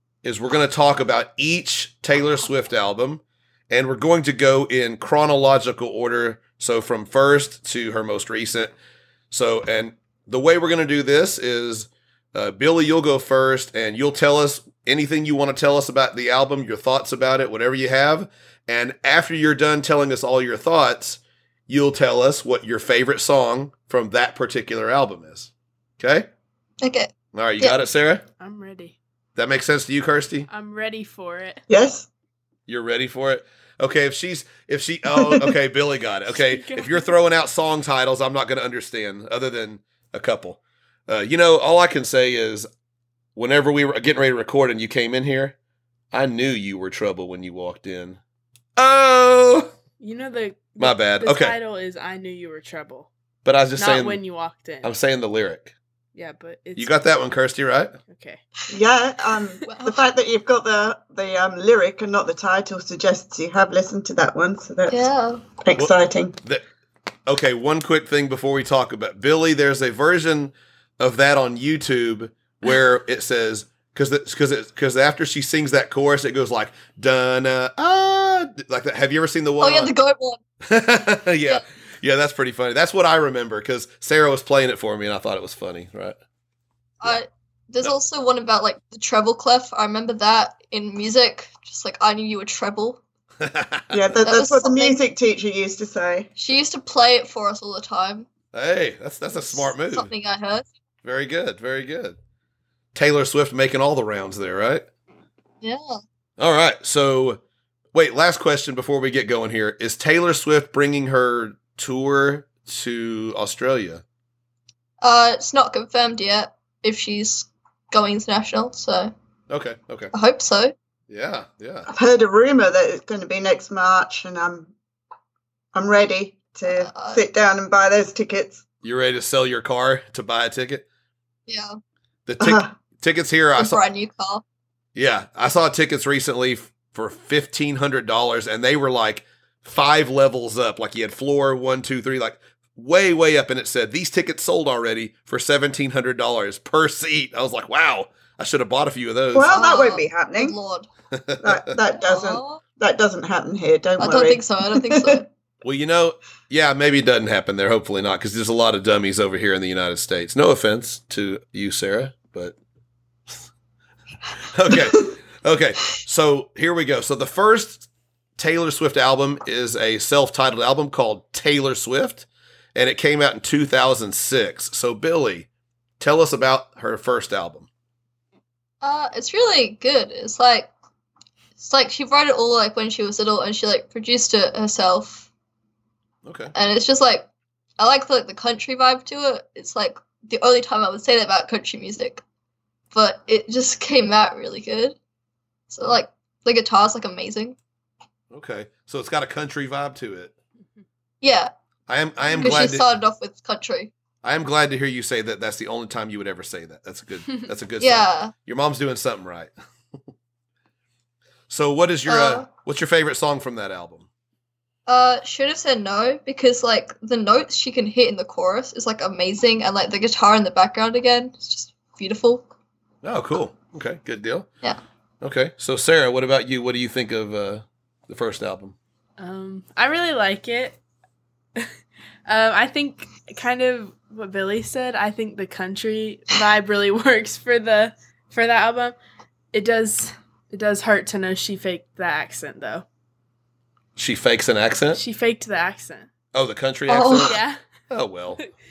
is we're going to talk about each Taylor Swift album, and we're going to go in chronological order. So from first to her most recent. So, and the way we're going to do this is uh, Billy, you'll go first, and you'll tell us anything you want to tell us about the album, your thoughts about it, whatever you have. And after you're done telling us all your thoughts, you'll tell us what your favorite song from that particular album is. Okay? Okay. All right, you Yeah. got it, Sarah? I'm ready. That makes sense to you, Kirsty? I'm ready for it. Yes. You're ready for it? Okay, if she's if she oh okay, Billy got it. Okay. If you're throwing out song titles, I'm not gonna understand other than a couple. Uh, you know, all I can say is whenever we were getting ready to record and you came in here, I knew you were trouble when you walked in. Oh You know the my bad. the okay. title is "I Knew You Were Trouble." But I was just Not saying when you walked in. I'm saying the lyric. yeah, but it's You got that one, Kirsty, right? Okay. Yeah. Um, Wow. the fact that you've got the the um, lyric and not the title suggests you have listened to that one, so that's Yeah. exciting. Okay, one quick thing before we talk about Billy. There's a version of that on YouTube where it says because because because after she sings that chorus, it goes like donna ah like that. Have you ever seen the Oh one? yeah, the goat one. on- yeah, Yeah. yeah, that's pretty funny. That's what I remember because Sarah was playing it for me, and I thought it was funny. Right? Uh, there's Yeah. also one about like the treble clef. I remember that in music. Just like I knew you were treble. Uh, Yeah, that, That that's was what the something- music teacher used to say. She used to play it for us all the time. Hey, that's that's a smart move. Something I heard. Very good. Very good. Taylor Swift making all the rounds there, right? Yeah. All right. So, wait, last question before we get going here. Is Taylor Swift bringing her tour to Australia? Uh, it's not confirmed yet if she's going international. So Okay. Okay. I hope so. Yeah. Yeah. I've heard a rumor that it's going to be next March, and I'm I'm ready to Uh, sit down and buy those tickets. You ready to sell your car to buy a ticket? Yeah. The tic- tickets here, I A saw. brand new car. Yeah, I saw tickets recently f- for fifteen hundred dollars, and they were like five levels up. Like you had floor one, two, three, like way, way up, and it said these tickets sold already for seventeen hundred dollars per seat. I was like, wow, I should have bought a few of those. Well, uh, that won't Ah, be Good happening. lord. That that doesn't Aw. that doesn't happen here. Don't I worry. don't think so. I don't think so. well, you know, yeah, maybe it doesn't happen there. Hopefully not, because there's a lot of dummies over here in the United States. No offense to you, Sarah, but okay, okay. So here we go. So the first Taylor Swift album is a self-titled album called Taylor Swift, and it came out in 2006. So Billy, tell us about her first album. Uh, it's really good. It's like it's like she wrote it all like when she was little, and she like produced it herself. Okay. And it's just like I like the, like the country vibe to it. It's like the only time I would say that about country music, but it just came out really good. So like the guitar's like amazing. Okay. So it's got a country vibe to it. Mm-hmm. Yeah, I am. I am because she glad. That, started off with country. I am glad to hear you say that. That's the only time you would ever say that. That's a good. That's a good. sign. Yeah. Your mom's doing something right. so what is your uh, Uh, what's your favorite song from that album? Uh, should have said no because like the notes she can hit in the chorus is like amazing, and like the guitar in the background again, it's just beautiful. Oh, cool. Okay, good deal. Yeah. Okay, so Sarah, what about you? What do you think of uh, the first album? Um, I really like it. um, I think kind of what Billy said. I think the country vibe really works for the for that album. It does. It does hurt to know she faked the accent though. She fakes an accent. She faked the accent. oh, the country Oh. accent. Yeah, Oh well.